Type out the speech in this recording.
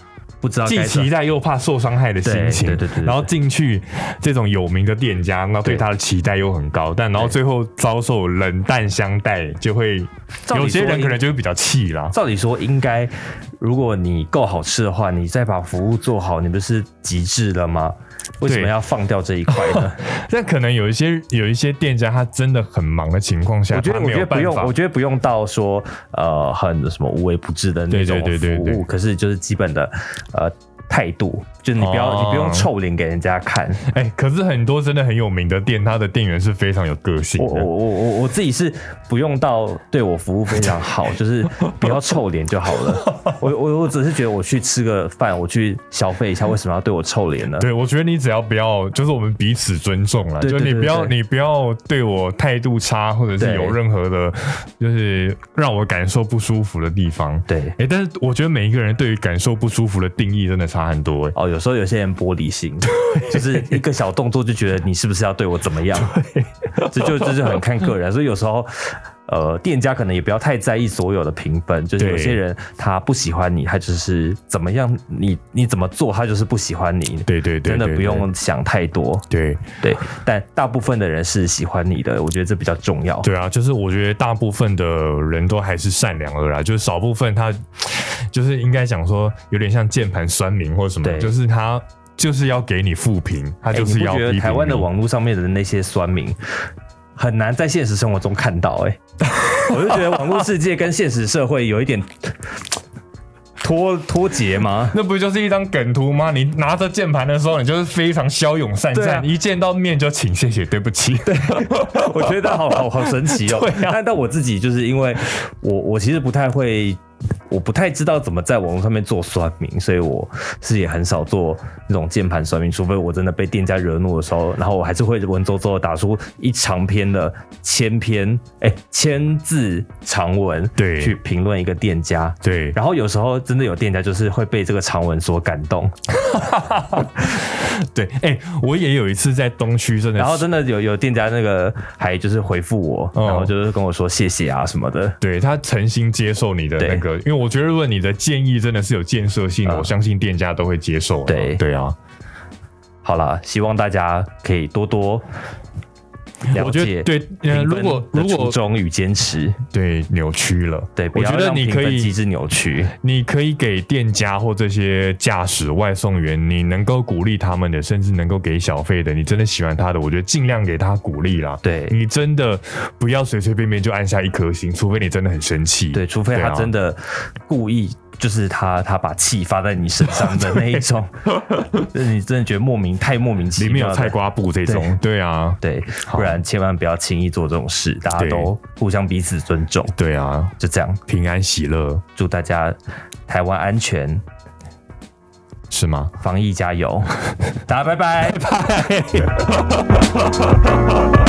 不知道既该怎期么待又怕受伤害的心情，对对对对对然后进去这种有名的店家，那对对他的期待又很高，但然后对最后遭受冷淡相待，就会照理有些说人应可能就会比较气啦。照理说应该，如果你够好吃的话，你再把服务做好，你不是极致了吗？为什么对要放掉这一块呢？但可能有一些有一些店家，他真的很忙的情况下，我觉啊得他我没觉有得不办用，法我。觉得不用到说呃很什么无微不至的那种服务，对对对对对可是就是基本的呃态度，就是你不要、哦你不用臭脸给人家看。哎、可是很多真的很有名的店，它的店员是非常有个性我的我。我我我自己是不用到对我服务非 常好，就是不要臭脸就好了。我我我只是觉得我去吃个饭，我去消费一下，为什么要对我臭脸呢？对，我觉得你只要不要，就是我们彼此尊重啦，对就对你对不要，对你不要对我态度差，或者是对有任何的，就是让我感受不舒服的地方。对哎、但是我觉得每一个人对于感受不舒服的定义真的差很多、欸。哦，有时候有些人玻璃心， 就是一个小动作就觉得你是不是要对我怎么样，这就这就很看个人，所以有时候。呃，店家可能也不要太在意所有的评分，就是对有些人他不喜欢你，他就是怎么样，你你怎么做，他就是不喜欢你，对对对真的对不用想太多，对对。但大部分的人是喜欢你的，我觉得这比较重要。对啊，就是我觉得大部分的人都还是善良的啦，就是少部分他就是应该讲说有点像键盘酸民或什么，对就是他就是要给你负评，他哎就是你要不批觉评得你。台湾的网络上面的那些酸民很难在现实生活中看到、 欸？哎，我就觉得网络世界跟现实社会有一点脱脱节吗？ 那不就是一张梗图吗？你拿着键盘的时候，你就是非常骁勇善对战，啊一见到面就请谢谢对不起。对， 我觉得好好好神奇 哦、啊但但我自己就是因为我我其实不太会。我不太知道怎么在网络上面做酸民，所以我是也很少做那种键盘酸民，除非我真的被店家惹怒的时候，然后我还是会文绉绉地打出一长篇的千篇哎、千字长文，对去评论一个店家。 对啊然后有时候真的有店家就是会被这个长文所感动，对，哎、我也有一次在东区，真的是，然后真的有有店家那个还就是回复我，哦然后就是跟我说谢谢啊什么的。对他诚心接受你的那个，因为我觉得如果你的建议真的是有建设性，嗯我相信店家都会接受啊。对对啊，好啦，希望大家可以多多了我觉得解。对，呃，如果如果初衷与坚持，对扭曲了，对，不我要觉得让你评可分机以，制扭曲。你可以给店家或这些驾驶外送员，你能够鼓励他们的，甚至能够给小费的，你真的喜欢他的，我觉得尽量给他鼓励啦。对你真的不要随随便便就按下一颗星，除非你真的很生气。对，除非对他啊真的故意，就是他他把气发在你身上的那 一种，就是你真的觉得莫名太莫名其里面妙有了。菜瓜布这种，对啊，对，不然千万不要轻易做这种事，大家对都互相彼此尊重，对啊，就这样。平安喜乐祝大家台湾安全，是 吗？防疫 加油，大家拜拜。